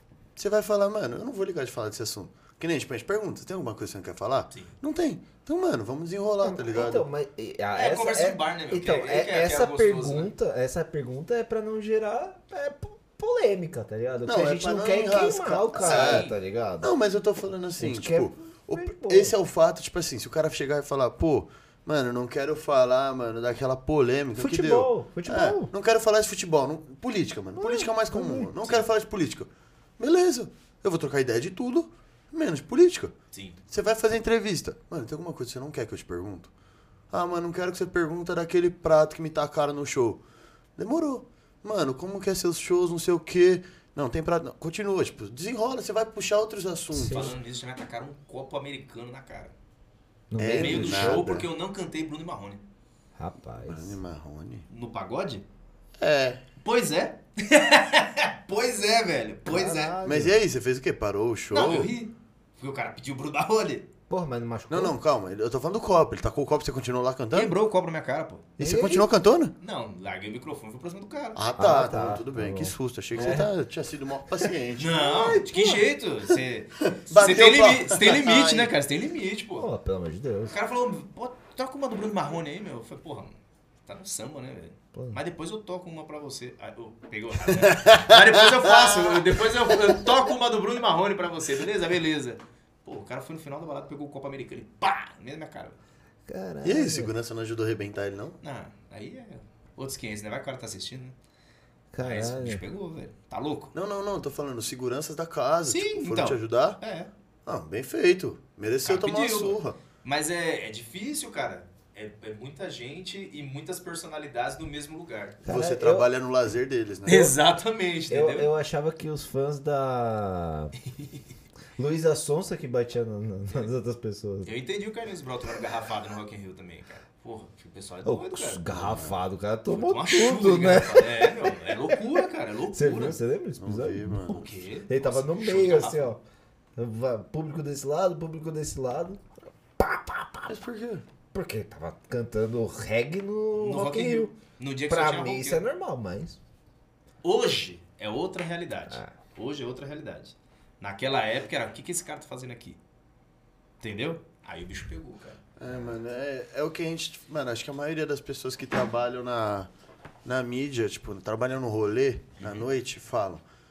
Você vai falar, mano, eu não vou ligar de falar desse assunto. Que nem, a gente pergunta, tem alguma coisa que você não quer falar? Sim. Não tem. Então, mano, vamos desenrolar, tá ligado? Então, mas e, a, É essa conversa é, de bar, né, meu? Então, Que é- é- que é- que é essa gostoso, né? pergunta, essa pergunta é pra não gerar é, po- polêmica, tá ligado? Não, Porque a é gente não não quer enrascar. queimar o cara, Sim. tá ligado? Não, mas eu tô falando assim, tipo, quer- o- esse é o fato, tipo assim, se o cara chegar e falar, pô, mano, eu não quero falar, mano, daquela polêmica que deu. Futebol, futebol. É, não quero falar de futebol, não- política, mano. Política é o mais comum. Não quero falar de política. Beleza, eu vou trocar ideia de tudo, menos de política. Sim. Você vai fazer entrevista. Mano, tem alguma coisa que você não quer que eu te pergunto? Ah, mano, não quero que você pergunta daquele prato que me tacaram no show. Demorou. Mano, como que é seus shows, não sei o quê. Não, tem prato. Não. Continua, tipo, desenrola, você vai puxar outros assuntos. Falando nisso, já me atacaram um copo americano na cara. No É, meio do nada. show, porque eu não cantei Bruno e Marrone. Rapaz. Mano, Marrone. No pagode? É. Pois é. pois é, velho. Pois é. Caralho. Mas e aí, você fez o quê? Parou o show? Não, eu ri. Porque o cara pediu Bruno Marrone. Porra, mas não machucou? Não, não, calma. Eu tô falando do copo. Ele tacou o copo, você continuou lá cantando? Quebrou o copo na minha cara, pô. E você continuou cantando? Não, larguei o microfone e fui pra cima do cara. Ah, tá. Ah, tá. Então, tudo bem. Tá que susto. Achei que É. você tá- tinha sido mal paciente. Não, de que jeito? Você, você Bateu tem, o limite, você tem limite, Ai. né, cara? Você tem limite, pô. Pô, pelo amor de Deus. O cara falou, pô, toca uma do Bruno Marrone aí, meu. Eu falei, porra, mano, tá no samba, né, velho? Pô. Mas depois eu toco uma pra você. Ah, eu, pegou errado, né? Mas depois eu faço, eu- depois eu, eu toco uma do Bruno Marrone pra você, beleza? Beleza. Pô, o cara foi no final da balada, pegou o copo americano e pá, minha cara. Caralho. E aí, segurança não ajudou a arrebentar ele, não? Não, aí é outros 500, né? Vai que o cara tá assistindo, né? Mas o bicho Caralho. pegou, velho. Tá louco? Não, não, não. Tô falando seguranças da casa. Sim, tipo, foram então. te ajudar? É. Ah, bem feito. Mereceu Cara, tomar pediu. uma surra. Mas é, é difícil, cara. É, é muita gente e muitas personalidades no mesmo lugar. Cara, Você eu- trabalha no lazer deles, né? Exatamente, Eu, entendeu? eu achava que os fãs da. Luísa Sonsa que batia na- na- nas outras pessoas. Eu entendi o Carlinhos Broto agora garrafado no Rock in Rio também, cara. Porra, que o pessoal é doido, cara. garrafado, o cara tomou uma tudo, né? É, meu, é loucura, cara, é loucura. Você viu? Você lembra desse Não episódio? vi, mano. O quê? Ele tava Nossa, no meio, assim, ó. Público desse lado, público desse lado. Mas por quê? Porque tava cantando reggae no, No Rock in Rio. No dia que Pra mim rock isso é normal, mas. Hoje é outra realidade. Ah. Hoje é outra realidade. Naquela época era, o que, que esse cara tá fazendo aqui? Entendeu? Aí o bicho pegou, cara. É, mano, é, é o que a gente. Mano, acho que a maioria das pessoas que trabalham na, na mídia, tipo, trabalham no rolê, na noite, falam: